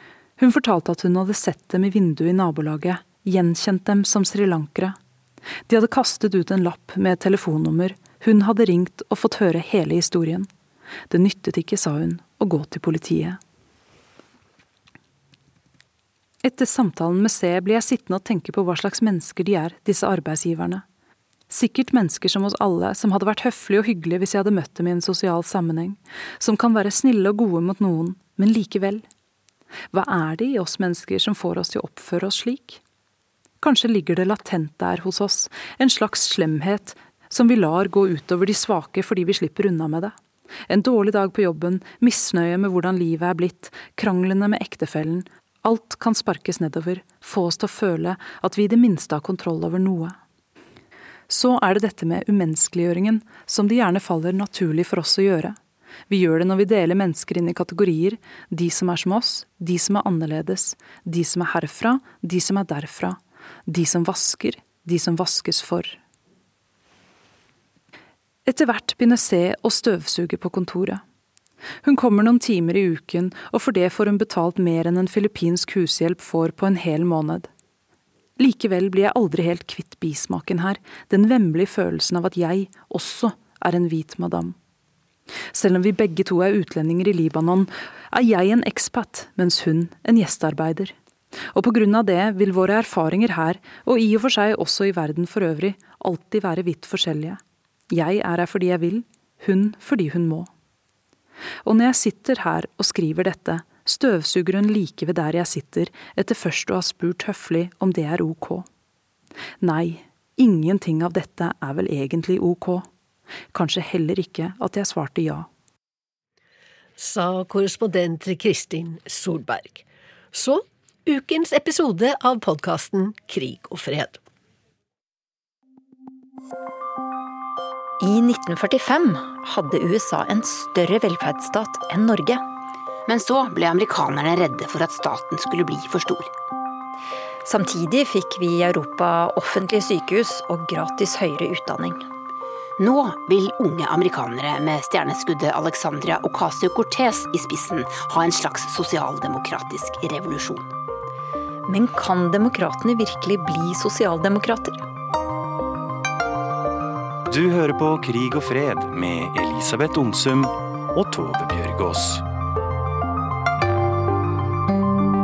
Hun fortalte at hun hadde sett dem i vinduet i nabolaget, gjenkjent dem som srilankere. De hadde kastet ut en lapp med et telefonnummer, hun hadde ringt og fått høre hele historien. Det nyttet ikke, sa hun, å gå til politiet. Etter samtalen med C blir jeg sittende og tenke på hva slags mennesker de er, disse arbeidsgiverne. Sikkert mennesker som oss alle, som hadde vært høflige og hyggelige hvis jeg hadde møtt dem i en sosial sammenheng, som kan være snille og gode mot noen, men likevel. Hva er det i oss mennesker som får oss til å oppføre oss slik? Kanskje ligger det latent der hos oss, en slags slemhet som vi lar gå utover de svake fordi vi slipper unna med det. En dårlig dag på jobben, misnøye med hvordan livet er blitt, kranglene med ektefellen, alt kan sparkes nedover, få oss til å føle at vi i det minste har kontroll over noe. Så er det dette med umenneskeliggjøringen, som det gjerne faller naturlig for oss å gjøre. Vi gjør det når vi deler mennesker inn i kategorier, de som er som oss, de som er annerledes, de som er herfra, de som er derfra, de som vasker, de som vaskes for. Etter hvert begynner C å støvsuge på kontoret. Hun kommer noen timer i uken, og for det får hun betalt mer enn en filippinsk hushjelp får på en hel måned. Likevel blir jeg aldri helt kvitt bismaken her, den vemmelige følelsen av at jeg også er en hvit madam. Selv om vi begge to er utlendinger i Libanon, er jeg en ekspat, mens hun en gjestearbeider. Og av det vil våre erfaringer her, og i og for seg også i verden for øvrig, alltid være vidt forskjellige. Jeg er her fordi jeg vil, hun fordi hun må. Og når jeg sitter her og skriver dette, støvsuger hun like ved der jeg sitter, etter først å ha spurt høflig om det er ok. Nei, ingenting av dette er vel egentlig ok. Kanskje heller ikke at jeg svarte ja. Sa korrespondent Kristin Solberg. Så ukens episode av podkasten Krig og fred. I 1945 hadde USA en større velferdsstat enn Norge. Men så ble amerikanerne redde for at staten skulle bli for stor. Samtidig fikk vi i Europa offentlige sykehus og gratis høyere utdanning. Nå vil unge amerikanere med stjerneskuddet Alexandria Ocasio-Cortez i spissen ha en slags sosialdemokratisk revolusjon. Men kan demokratene virkelig bli sosialdemokrater? Du hører på Krig og fred med Elisabeth Onsum og Tove Bjørgaas.